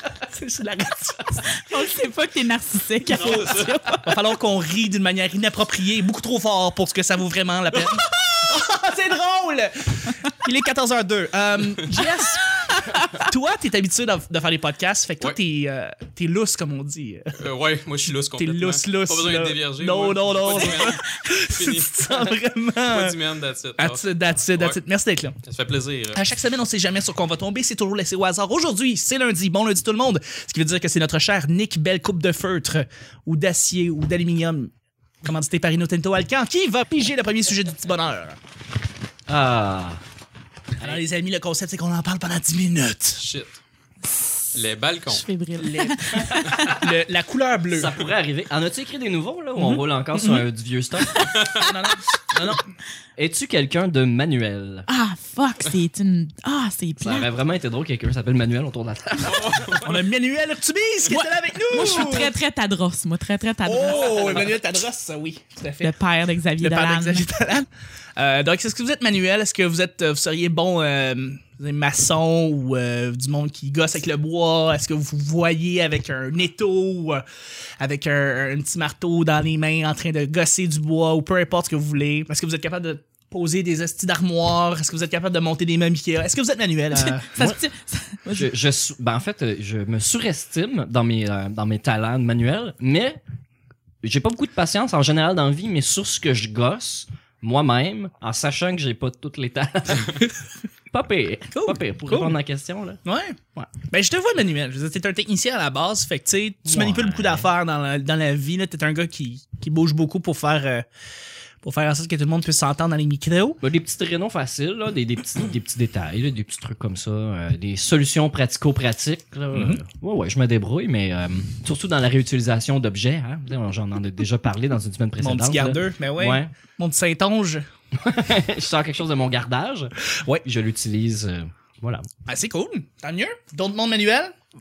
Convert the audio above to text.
c'est c'est la radio. On le sait pas que t'es narcissique. Non, c'est ça. Va falloir qu'on rie d'une manière inappropriée, beaucoup trop fort pour ce que ça vaut vraiment la peine. c'est drôle! Il est 14h02. Euh, Jess, toi, t'es habitué de, de faire des podcasts, fait que toi, Ouais. t'es, euh, t'es lousse, comme on dit. Euh, ouais, moi, je suis lousse T'es complètement. lousse, lousse. Pas besoin de là. dévierger. Non, moi. non, non. Pas d'hymen. Tu Fini. te sens Pas vraiment. d'hymen, that's it. That's it, that's it, that's Ouais. it. Merci d'être là. Ça fait plaisir. hein. À chaque semaine, on sait jamais sur quoi on va tomber. C'est toujours laissé au hasard. Aujourd'hui, c'est lundi. Bon lundi tout le monde. Ce qui veut dire que c'est notre cher Nick Belle Coupe de Feutre ou d'acier ou d'aluminium. Commandité par Inotento Alcan, qui va piger le premier sujet du petit bonheur. Ah. Alors, les amis, le concept, c'est qu'on en parle pendant 10 minutes. Shit. Les Je balcons. suis fébrile. Le- la couleur bleue. Ça pourrait arriver. En as-tu écrit des nouveaux, là, où on roule encore sur un- du vieux stock? Mhm. Non, non, non, non. Es-tu quelqu'un de manuel? Ah, fuck, c'est une. Ah, c'est Ça plat. aurait vraiment été drôle que quelqu'un s'appelle Manuel autour de la table. On a Manuel Urtubis qui Moi- est là avec nous. Moi, je suis très, très tadros. Moi, très, très tadros. Oh, Emmanuel Tadros, ça, oui, tout à fait. Le père de Le Xavier père Dolan. de Xavier Dolan. Euh, donc, est-ce que vous êtes manuel? Est-ce que vous êtes, euh, vous seriez bon euh, vous êtes maçon ou euh, du monde qui gosse avec le bois? Est-ce que vous voyez avec un étau ou euh, avec un, un petit marteau dans les mains en train de gosser du bois ou peu importe ce que vous voulez? Est-ce que vous êtes capable de poser des estis d'armoire? Est-ce que vous êtes capable de monter des meubles Ikea? Est-ce que vous êtes manuel? euh? Ça se- ça- Je, je sou- ben, en fait, euh, je me surestime dans mes, euh, dans mes talents de manuel, mais j'ai pas beaucoup de patience en général dans la vie, mais sur ce que je gosse moi-même, en sachant que j'ai pas toutes les talents, Pas pire. Cool. Pas pire. Pour Cool. répondre à la question, là. Ouais. Ouais. Ben, je te vois, Manuel. Je veux dire, t'es un technicien à la base. Fait que, tu sais, tu Ouais. manipules beaucoup d'affaires dans la, dans la vie. là. T'es un gars qui, qui bouge beaucoup pour faire, euh, pour faire en sorte que tout le monde puisse s'entendre dans les micros. Bah, des petits rénoms faciles, là, des, des, petits, des petits détails, là, des petits trucs comme ça, euh, des solutions pratico-pratiques. là. Mhm. Euh, Ouais, ouais, je me débrouille, mais euh, surtout dans la réutilisation d'objets. Hein. J'en en ai déjà parlé dans une semaine Mon précédente. petit là. gardeur. Ben ouais. Ouais. Mon petit Saint-Onge. je sors quelque chose de mon gardage. Ouais. Je l'utilise. euh, voilà. Ben, c'est cool. Tant mieux. D'autres mondes, Manuel?